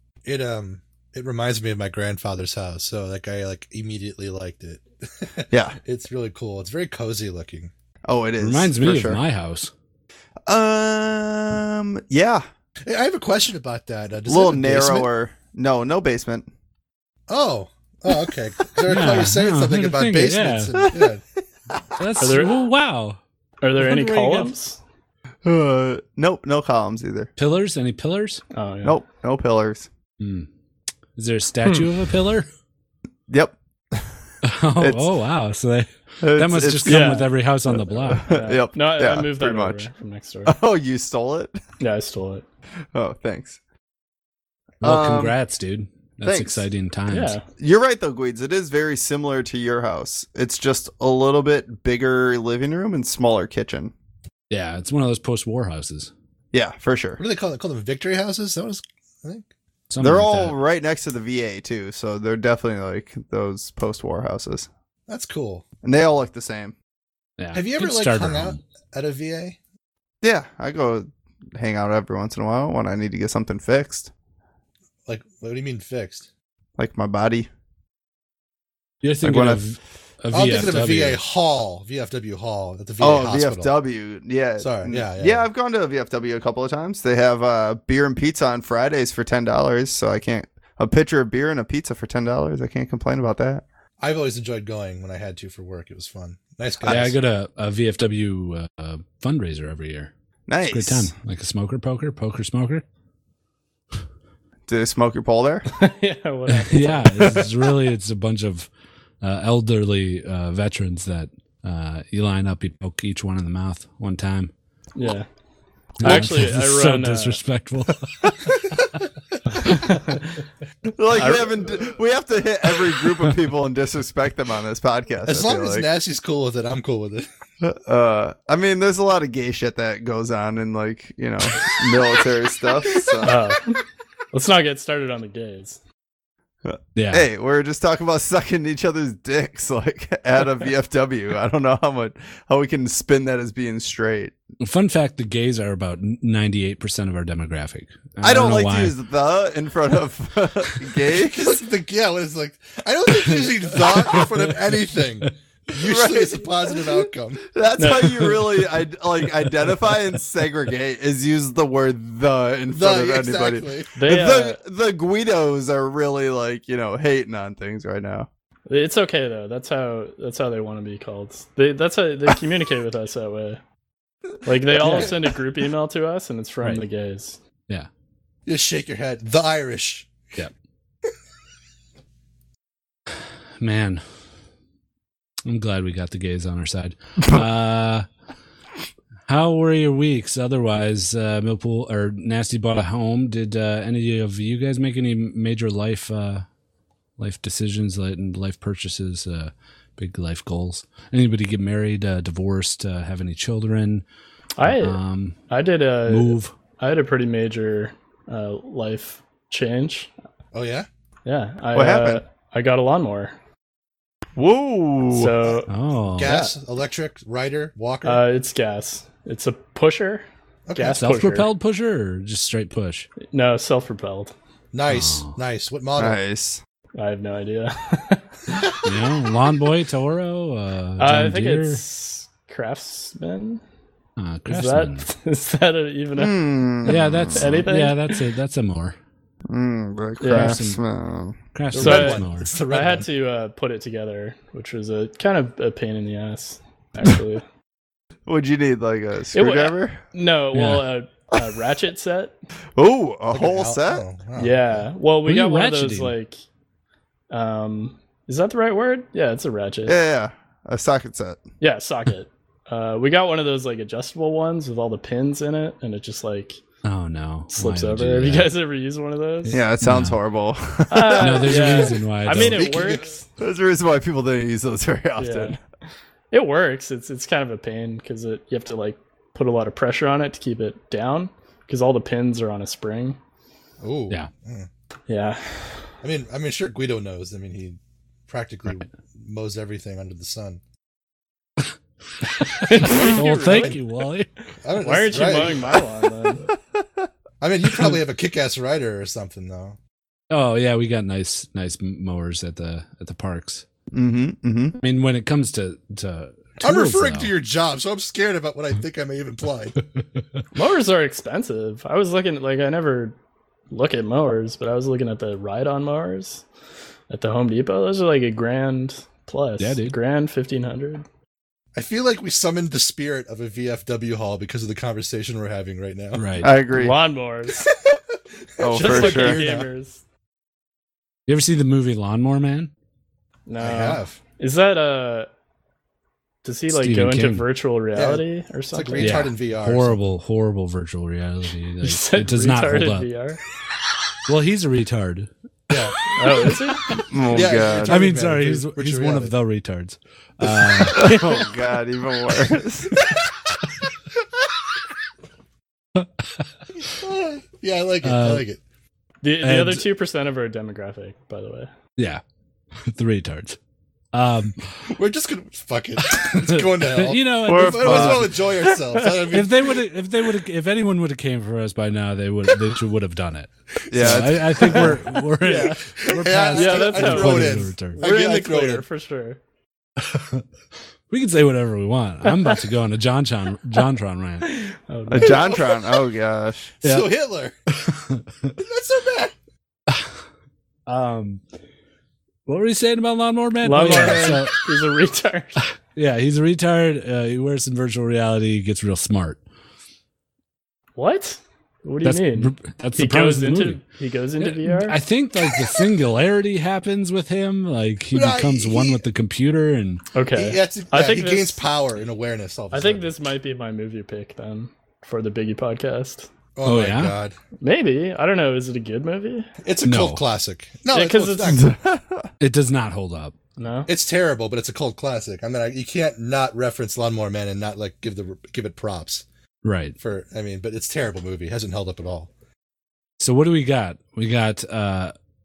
It um it reminds me of my grandfather's house, so like I like immediately liked it. yeah. it's really cool. It's very cozy looking. Oh, it is. Reminds me for of sure. my house. Um. Yeah. Hey, I have a question about that. Uh, A does it little have a basement? narrower. No, no basement. Oh, oh, okay. 'Cause I recall Yeah, you saying yeah, something I about think it- basements. And, yeah. That's Are there- well, wow. Are there any Wondering if- columns? Uh, nope, no columns either. Pillars? Any pillars? Oh yeah. Nope, no pillars. Hmm. Is there a statue of a pillar? Yep. Oh, Hmm. It's- oh wow. So they, that It's- must it's- just come yeah. with every house on the block. Yeah. Yep. No, I, I Yeah, moved that pretty much. over from next door. Oh, you stole it? yeah, I stole it. Oh, thanks. Well, Um, congrats, dude. That's thanks. exciting Mm. times. Yeah. You're right though, Guides. It is very similar to your house. It's just a little bit bigger living room and smaller kitchen. Yeah, it's one of those post-war houses. Yeah, for sure. What do they call it? Call them victory houses? That was, I think. Something they're like all right that. next to the VA too, so they're definitely like those post-war houses, That's cool. and they all look the same. Yeah, Have you ever, good like, starter hung out? home. At a VA? Yeah, I go hang out every once in a while when I need to get something fixed, Like, what do you mean fixed? like my body. You're thinking when I- of a Oh, I'm thinking of a VFW. VA hall, VFW hall at the VA oh, hospital. VFW. Yeah. Sorry, yeah, yeah, yeah. yeah. I've gone to a VFW a couple of times. They have uh, beer and pizza on Fridays for ten dollars, so I can't a pitcher of beer and a pizza for ten dollars. I can't complain about that. I've always enjoyed going when I had to for work. It was fun. Nice guys. Yeah, I go to a VFW uh, fundraiser every year. Nice. It's a Good time. Like a smoker poker, poker smoker. Do they smoke your pole there? yeah. Whatever. yeah, it's it's really it's a bunch of uh, elderly uh, veterans that uh, you line up, you poke each one in the mouth one time. Yeah. Actually, It's I so run, uh, disrespectful. like we haven't. We have to hit every group of people and disrespect them on this podcast. As I long feel as like. Nasty's cool with it, I'm cool with it. Uh, I mean, there's a lot of gay shit that goes on in like you know military stuff. So. Uh, let's not get started on the gays. yeah, Hey, we we're just talking about sucking each other's dicks like at a VFW. I don't know how much how we can spin that as being straight. fun fact: the gays are about ninety-eight percent of our demographic. I don't, know like why. to use the in front of uh, gay. Because the yeah, it's like I don't think using thought in front of anything. Usually, it's a positive outcome. That's how you really I, like identify and segregate is use the word the in front The- of anybody. exactly. They, uh, The the Guidos are really like you know hating on things right now. it's okay though. That's how that's how they want to be called. They that's how they communicate with us that way. Like they all send a group email to us, and it's from Right. the gays. Just shake your head. The Irish. Man, I'm glad we got the gays on our side. uh, how were your weeks? Otherwise, uh, Millpool or Nasty bought a home. Did uh, any of you guys make any major life uh, life decisions, like life purchases, uh, big life goals? Anybody get married, uh, divorced, uh, have any children? I Uh-huh. uh, um, I did a move. I had a pretty major uh, life change. Oh yeah. Yeah. I, What happened? Uh, I got a lawnmower. Whoa! So Oh, Gas, electric, rider, walker. uh, it's gas. It's a pusher. Okay. Gas self-propelled pusher or just straight push? pusher. No, self-propelled. nice, Oh. nice. What model? nice. I have no idea. Uh, You know, lawn boy, Toro. Uh, I John think Deere, it's craftsman. uh, Is Craftsman. that is that a, even a Hmm. Yeah, that's Anything? Yeah, that's it. That's a more Mm, the Yeah. craftsman. The craftsman. So- red one. mower. It's the I red had one. to uh, put it together, which was a kind of a pain in the ass, actually. What'd you need? Like uh, a screwdriver? no, well, a, a ratchet set. Oh, a Look at how- whole set? oh, wow. Yeah. Well, What we are got you one of those ratcheting? like, um, is that the right word? Yeah, it's a ratchet. Yeah, yeah. A socket set. Yeah, socket. Uh, we got one of those like adjustable ones with all the pins in it, and it just like Oh no, slips Why would over. Have you do that? guys ever used one of those? Yeah, it sounds No. horrible. Uh, No, there's yeah. a reason why. I mean, don't. it Speaking of- works. That's the reason why people didn't use those very often. Yeah. It works. It's it's kind of a pain because it you have to like put a lot of pressure on it to keep it down because all the pins are on a spring. Oh Yeah. Yeah. I mean, I mean, sure, Guido knows. I mean, he practically mows everything under the sun. well, thank you, Wally. I don't, Why aren't you right. mowing my lawn then? I mean, you probably have a kick-ass rider or something, though. Oh yeah, we got nice nice mowers at the at the parks. Mm-hmm. Mm-hmm. I mean, when it comes to to I'm tools, referring though- to your job, so I'm scared about what I think I may have implied. Mowers are expensive. I was looking like I never look at mowers, but I was looking at the ride-on mowers at the Home Depot. Those are like a grand plus. Yeah, dude. Grand fifteen hundred. I feel like we summoned the spirit of a VFW hall because of the conversation we're having right now. right. I agree. Lawnmowers. Oh, Just for like sure. the gamers. you ever see the movie Lawnmower Man? No. I have. Is that uh does he like Stephen go into King. virtual reality or It's like something? retard Yeah. in VR. Horrible, horrible virtual reality. You Like, said it does not hold retarded up. VR? Well, he's a retard. Yeah. Oh, is he? Oh Yeah, god. you're I mean, Retarded, sorry, vir- he's, virtual he's one of the retards. Uh, oh god, even worse. Uh, yeah, I like it. I Uh, like it. The, the And- other two percent of our demographic, by the way. yeah, the retards. Um, We're just gonna fuck it. It's going to hell. you know, Or I might as well enjoy ourselves. I mean, uh, if they would, if they would, if anyone would have came for us by now, they would, they would have done it. So yeah, I, I think we're we're Yeah. we're Yeah, past yeah, that's the how it point of is. no return. I We're get- in I the throw it clear in. for sure. We can say whatever we want. I'm about to go on a John John Jontron rant. Oh, a no. JonTron. Oh gosh. it's still Hitler. That's so bad. Um, what were you saying about Lawnmower Man? Lawnmower Oh, yeah, Man. so- He's a retard. yeah, he's a retard. Uh, he wears some virtual reality. He gets real smart. What? What do that's you mean? that's He the premise goes of the into movie. he goes into Yeah, VR. I think like the singularity happens with him. Like he Right, becomes one he- with the computer, and okay. He, that's, I yeah, think he this- gains power and awareness. All of a I think sudden. this might be my movie pick then for the Biggie podcast. Oh, Oh, my yeah? god, Maybe I don't know. Is it a good movie? it's a No. cult classic. No, Yeah, it's, 'cause well, it's, it's- not- it does not hold up. No. it's terrible, but it's a cult classic. I mean, I, you can't not reference Lawnmower Man and not like give the give it props Right. for. I mean, but it's a terrible movie. It hasn't held up at all. So what do we got? We got uh